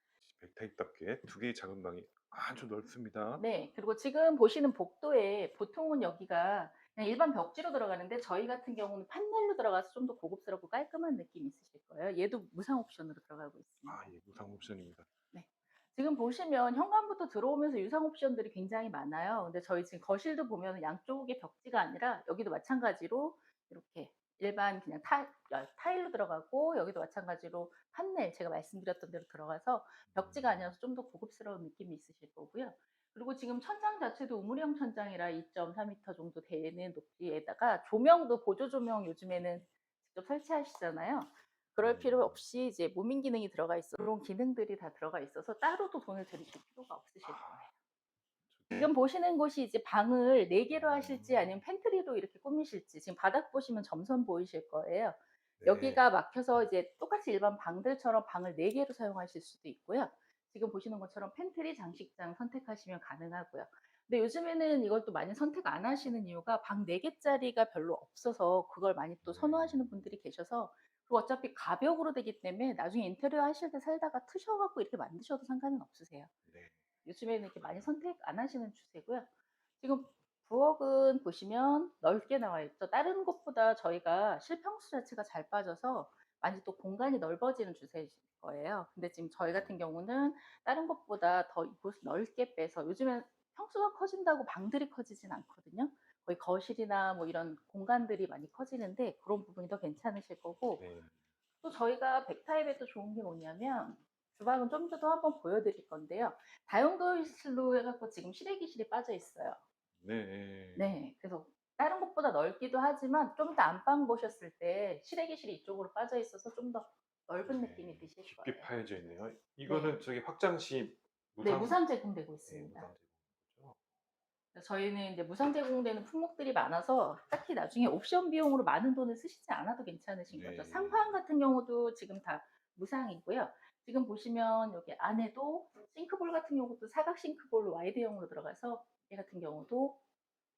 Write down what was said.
백타입답게 두 개의 작은 방이 아주 넓습니다. 네, 그리고 지금 보시는 복도에 보통은 여기가 그냥 일반 벽지로 들어가는데 저희 같은 경우는 판넬로 들어가서 좀 더 고급스럽고 깔끔한 느낌이 있으실 거예요. 얘도 무상 옵션으로 들어가고 있습니다. 아, 예, 무상 옵션입니다. 지금 보시면 현관부터 들어오면서 유상 옵션들이 굉장히 많아요. 근데 저희 지금 거실도 보면 양쪽에 벽지가 아니라 여기도 마찬가지로 이렇게 일반 그냥 타, 타일로 들어가고 여기도 마찬가지로 판넬 제가 말씀드렸던 대로 들어가서 벽지가 아니라서 좀 더 고급스러운 느낌이 있으실 거고요. 그리고 지금 천장 자체도 우물형 천장이라 2.4m 정도 되는 높이에다가 조명도 보조 조명 요즘에는 직접 설치하시잖아요. 그럴 음. 필요 없이 이제 무민 기능이 들어가 있어 그런 기능들이 다 들어가 있어서 따로도 돈을 들이실 필요가 없으실 거예요. 지금 보시는 곳이 이제 방을 네 개로 하실지 아니면 팬트리로 이렇게 꾸미실지 지금 바닥 보시면 점선 보이실 거예요. 네. 여기가 막혀서 이제 똑같이 일반 방들처럼 방을 네 개로 사용하실 수도 있고요. 지금 보시는 것처럼 팬트리 장식장 선택하시면 가능하고요. 근데 요즘에는 이걸 또 많이 선택 안 하시는 이유가 방 4개짜리가 별로 없어서 그걸 많이 또 네. 선호하시는 분들이 계셔서 그리고 어차피 가벽으로 되기 때문에 나중에 인테리어 하실 때 살다가 트셔갖고 이렇게 만드셔도 상관은 없으세요. 네. 요즘에는 이렇게 많이 선택 안 하시는 추세고요. 지금 부엌은 보시면 넓게 나와 있죠. 다른 곳보다 저희가 실평수 자체가 잘 빠져서 많이 또 공간이 넓어지는 추세일 거예요. 근데 지금 저희 같은 경우는 다른 곳보다 더 이곳을 넓게 빼서 요즘엔 평수가 커진다고 방들이 커지진 않거든요. 거의 거실이나 뭐 이런 공간들이 많이 커지는데 그런 부분이 더 괜찮으실 거고 네. 또 저희가 백타입에 또 좋은 게 뭐냐면 주방은 좀 더 한번 보여드릴 건데요. 다용도실로 해갖고 지금 실외기실이 빠져 있어요. 네. 네, 그래서 다른 곳보다 넓기도 하지만 좀 더 안방 보셨을 때 실외기실이 이쪽으로 빠져 있어서 좀 더 넓은 네, 느낌이 드실 깊게 거예요. 파여져 있네요. 이거는 저기 확장 시 네, 무상 제공되고 네, 있습니다. 무상 제공이죠. 그래서 저희는 이제 무상 제공되는 품목들이 많아서 딱히 나중에 옵션 비용으로 많은 돈을 쓰시지 않아도 괜찮으신 거죠. 네. 상판 같은 경우도 지금 다 무상이고요. 지금 보시면 여기 안에도 싱크볼 같은 경우도 사각 싱크볼로 와이드형으로 들어가서 얘 같은 경우도